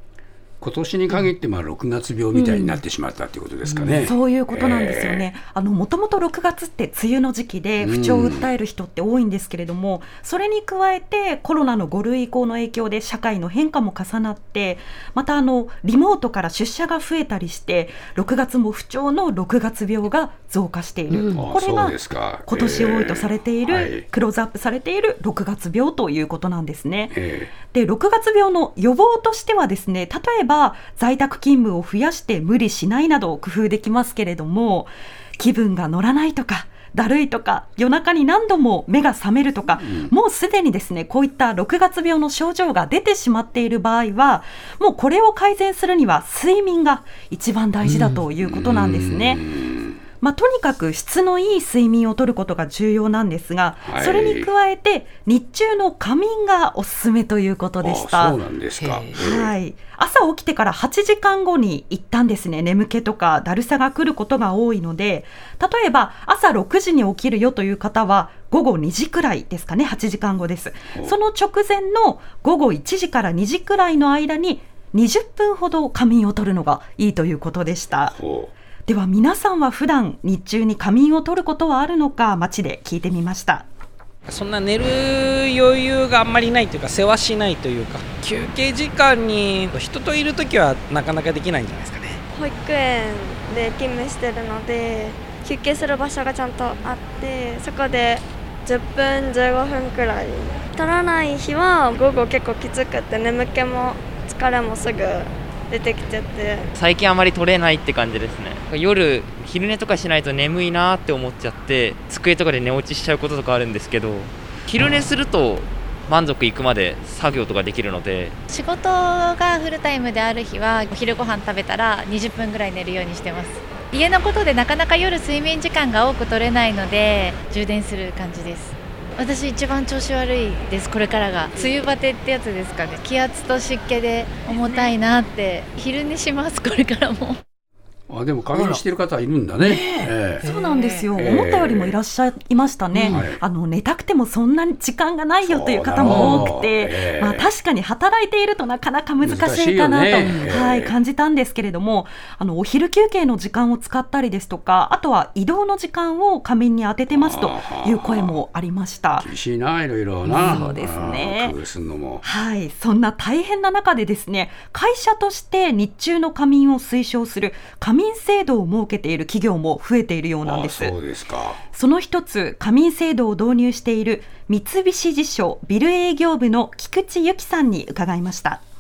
今年に限ってまあ6月病みたいになってしまったっていうことですかね。そういうことなんですよね。あのもともと6月って梅雨の時期で不調を訴える人って多いんですけれども、それに加えてコロナの5類移行の影響で社会の変化も重なって、またあのリモートから出社が増えたりして、6月も不調の6月病が増加している。うこれが今年多いとされている、えーはいクローズアップされている6月病ということなんですね。えで6月病の予防としてはですね例えば在宅勤務を増やして無理しないなど工夫できますけれども気分が乗らないとかだるいとか夜中に何度も目が覚めるとか、もうすでにですねこういった6月病の症状が出てしまっている場合はもうこれを改善するには睡眠が一番大事だということなんですね。まあ、とにかく質のいい睡眠をとることが重要なんですが、はい。それに加えて日中の仮眠がおすすめということえでした。あそうなんですか。ええはい、朝起きてから8時間後に一旦ですね眠気とかだるさが来ることが多いので例えば朝6時に起きるよという方は午後2時くらいですかね8時間後です。その直前の午後1時から2時くらいの間に20分ほど仮眠を取るのがいいということでした。ほでは皆さんは普段日中に仮眠を取ることはあるのか街で聞いてみました。そんな寝る余裕があんまりないというか世話しないというか休憩時間に人といる時はなかなかできないんじゃないですかね。保育園で勤務してるので休憩する場所がちゃんとあってそこで10分15分くらい。取らない日は午後結構きつくって眠気も疲れもすぐ出てきちゃって。最近あまり取れないって感じですね。夜昼寝とかしないと眠いなって思っちゃって机とかで寝落ちしちゃうこととかあるんですけど昼寝すると満足いくまで作業とかできるので仕事がフルタイムである日はお昼ご飯食べたら20分ぐらい寝るようにしてます。家のことでなかなか夜睡眠時間が多く取れないので充電する感じです私一番調子悪いです。これからが。梅雨バテってやつですかね。気圧と湿気で重たいなって。昼寝します。これからも。あでも仮眠してる方いるんだね。え。えそうなんですよ、ええ。思ったよりもいらっしゃいましたね、はい。あの寝たくてもそんなに時間がないよという方も多くて、まあ、確かに働いているとなかなか難しいかなと、はい、ええ感じたんですけれどもあのお昼休憩の時間を使ったりですとかあとは移動の時間を仮眠に当ててますという声もありました。厳しいな、いろいろな。そうですね。はい、そんな大変な中でですね会社として日中の仮眠を推奨する仮眠制度を設けている企業も増えているようなんです。あそうですか。その一つ仮眠制度を導入している三菱地所ビル営業部の菊池由紀さんに伺いました。